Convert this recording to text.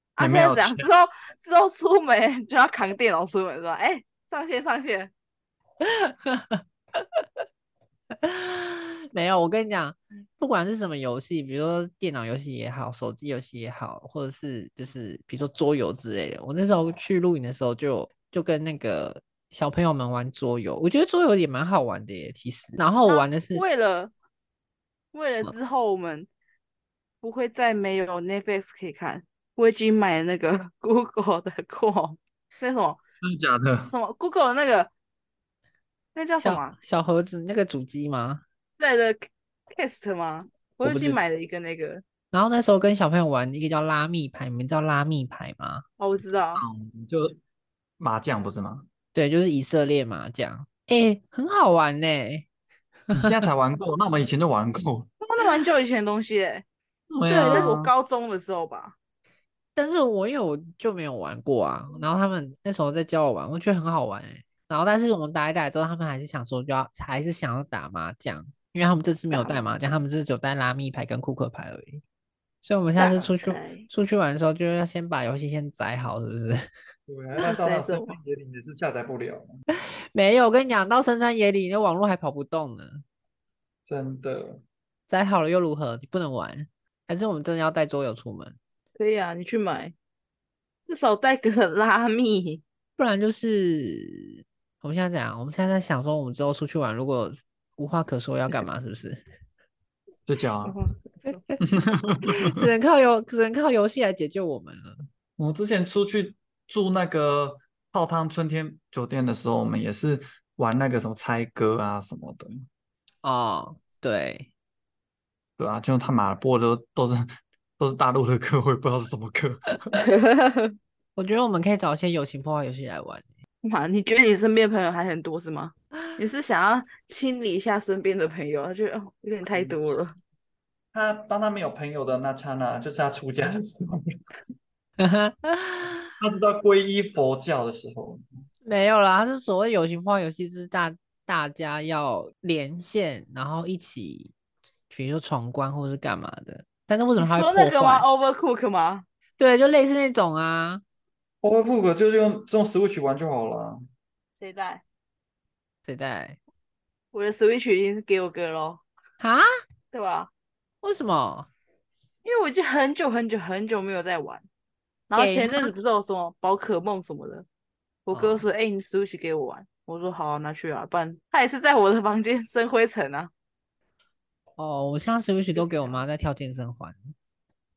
啊，也现没在有这样钱之后之后出门就要扛电脑出门，说哎、上线上线， 没有，我跟你讲，嗯不管是什么游戏，比如说电脑游戏也好，手机游戏也好，或者是就是比如说桌游之类的。我那时候去露营的时候就就跟那个小朋友们玩桌游，我觉得桌游也蛮好玩的耶，其实。然后我那玩的是，啊为了为了之后我们不会再没有 Netflix 可以看，我已经买了那个 Google 的 Chrome，那什么真的假的？什么 Google 的那个那叫什么小啊？小盒子那个主机吗？对的 Cast 吗？我我不已知经买了一个那个，然后那时候跟小朋友玩一个叫拉密牌，你们知道拉密牌吗？哦，我知道，嗯，就麻将不是吗？对，就是以色列麻将，哎，很好玩呢。你现在才玩过，那我们以前就玩过。那蛮久以前的东西哎、对这啊，是我高中的时候吧。但是我因为我就没有玩过啊，然后他们那时候在教我玩，我觉得很好玩哎、然后但是我们打一打之后，他们还是想说就要还是想要打麻将，因为他们这次没有打带麻将，他们这次只有带拉密牌跟库克牌而已。所以我们下打次出去开出去玩的时候，就要先把游戏先载好，是不是？ 对啊，那到在那这深山野岭也是下载不了，没有，我跟你讲，到深山野岭，那网络还跑不动呢，真的。载好了又如何？你不能玩，还是我们真的要带桌游出门？可以啊，你去买，至少带个 拉密。不然就是我们现在讲，我们现在在想说，我们之后出去玩，如果无话可说要干嘛？是不是？ 就 讲啊，只能靠游，只能靠游戏来解救我们了。我之前出去住那个泡汤春天酒店的时候，我们也是玩那个什么猜歌啊什么的，哦，对，对啊，就他妈的播的都都是都是大陆的歌，我也不知道是什么歌。我觉得我们可以找一些友情破坏游戏来玩。 妈，你觉得你身边朋友还很多是吗？你是想要清理一下身边的朋友，他觉得哦有点太多了。他当他没有朋友的那刹那，就是他出家的时 候，他知道皈依佛教的时候。没有啦，它是所谓友情破坏游戏，就是大大家要连线，然后一起，比如说闯关或是干嘛的。但是为什么你它会说破那个吗哦坏？ ？Overcook 吗？对，就类似那种啊。 Overcook 哦就是用这种 Switch 玩就好了。谁带？对对我的 Switch 已经是给我哥喽，啊？对吧？为什么？因为我已经很久很久很久没有在玩。然后给前他阵子不是有什么宝可梦什么的，我哦哥说：“哎、你 Switch 给我玩。”我说：“好啊、拿去啊。”不然他也是在我的房间生灰尘啊。哦，我上次 Switch 都给我对妈在跳健身环，